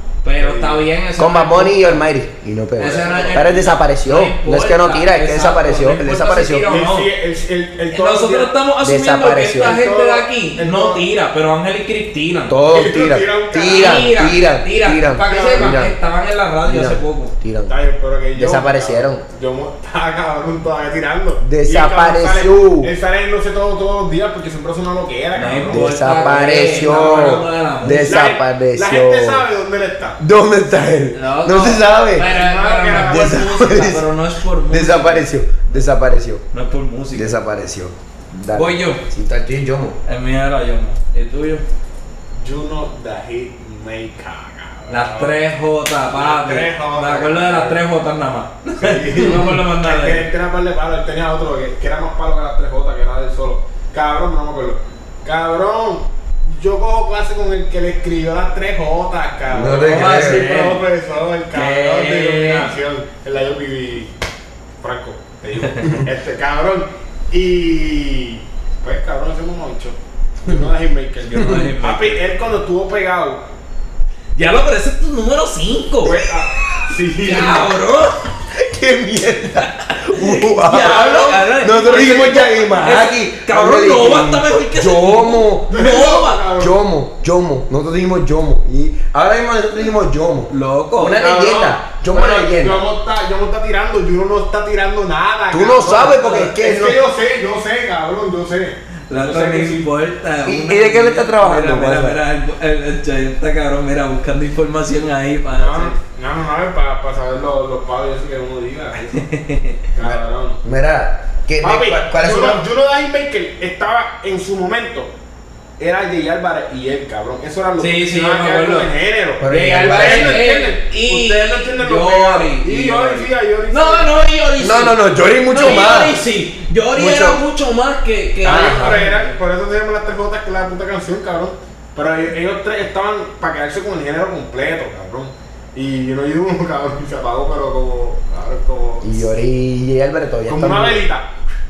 Pero está bien eso. Con no Bad es Bunny y justo. Almighty y no pegó. Ese no es- Pero él desapareció. No No es que no importa, tira, es que exacto, desapareció. no Él importa si tira o desapareció. no. Él sí, él- él- él todos los Nosotros días- estamos asumiendo que Desapareció. esta gente de Todo- aquí el no todo- tira, pero Ángel y Cris tiran. Todos Él no tiran, tira un carajo. tiran, tiran, tiran, Para que sepan que estaban en la radio hace poco. tiran. Está bien, pero que yo, Desaparecieron. cabrón, Yo mo- estaba cabrón todavía tirando. Desapareció. Y el cabrón sale- Él sale en no sé todo, todos los días porque siempre es una loquera, No cabrón. importa. Desapareció. Está bien, está bueno, no era mucho. La- La Desapareció. gente sabe dónde dónde él está. ¿Dónde está él? No, se sabe. Pero, pero, Desa- pero, no es por música, Desapareció. pero no es por música. Desapareció, desapareció, No es por música. desapareció. Dale. Voy yo. Si está el tuyo, yo no. El mío era yo. El tuyo. Juno the Hitmaker. cabrón. Las 3 J, papi. tres J. Me acuerdo de las 3 J nada más. Sí. No me acuerdo más nada. Él tenía- él tenía par de palos, él tenía otro que, que era más palo que las 3J, que era del solo. Cabrón, no me acuerdo. Cabrón, yo cojo clase con el que le escribió las 3J, cabrón. No te ¿Cómo va a ser creo. profesor, cabrón ¿Qué? de iluminación. En la yo viví, Franco, te digo. Este cabrón. Y pues cabrón, hacemos un 8. No de Hitmaker. Yo no de Hitmaker. Papi, él cuando estuvo pegado, Ya lo pero ese es tu número 5. pues, ah, sí. Cabrón. ¡Qué mierda! Wow. cabrón. Nosotros Ese- dijimos ese- Yagima aquí. Nosotros cabrón, Nova dijimos está mejor que ese- Yomo. Nova. Yomo, Yomo. Nosotros dijimos Yomo. Y ahora mismo nosotros dijimos Yomo. Loco. Una Cabrón, leyenda. Yomo pero es leyenda. Yomo está, Yomo está tirando, Juno no está tirando nada. Tú no sabes porque es que no- yo sé, yo sé, cabrón, yo sé. La Yo otra sé no que sí. importa. ¿Y- una- y de qué le está trabajando, pues? Mira, Juanma? mira, mira, el, el, el Chayeta, cabrón, mira, buscando información ahí para. No, no, no, no, para, saber los, los pavos que uno diga. eso. cabrón. Mira, ¿qué, Papi, ¿cuál, cuál es su Juno, Juno Dime Baker estaba en su momento. Era Jay Álvarez y él, cabrón. Eso era lo Sí, que sí, nada yo me que ver acuerdo. con el género. Pero Ustedes Jay no Álvarez, entienden. él, y Ustedes no entienden lo Yori, que- Y y Yori, Yori. sí, a Yori. No, sí. no, Yori. sí. No, no, no, Yori mucho No, más. Yori sí. Yori era Mucho. mucho más que. que Ah, Ajá. pero era- por eso se llaman las tres Jotas, que es la puta canción, cabrón. Pero ellos, ellos tres estaban para quedarse con el género completo, cabrón. Y yo no llevo uno, cabrón, y se apagó, pero como, cabrón, como, Y Yori y Alberto todavía como están- una velita. Ah.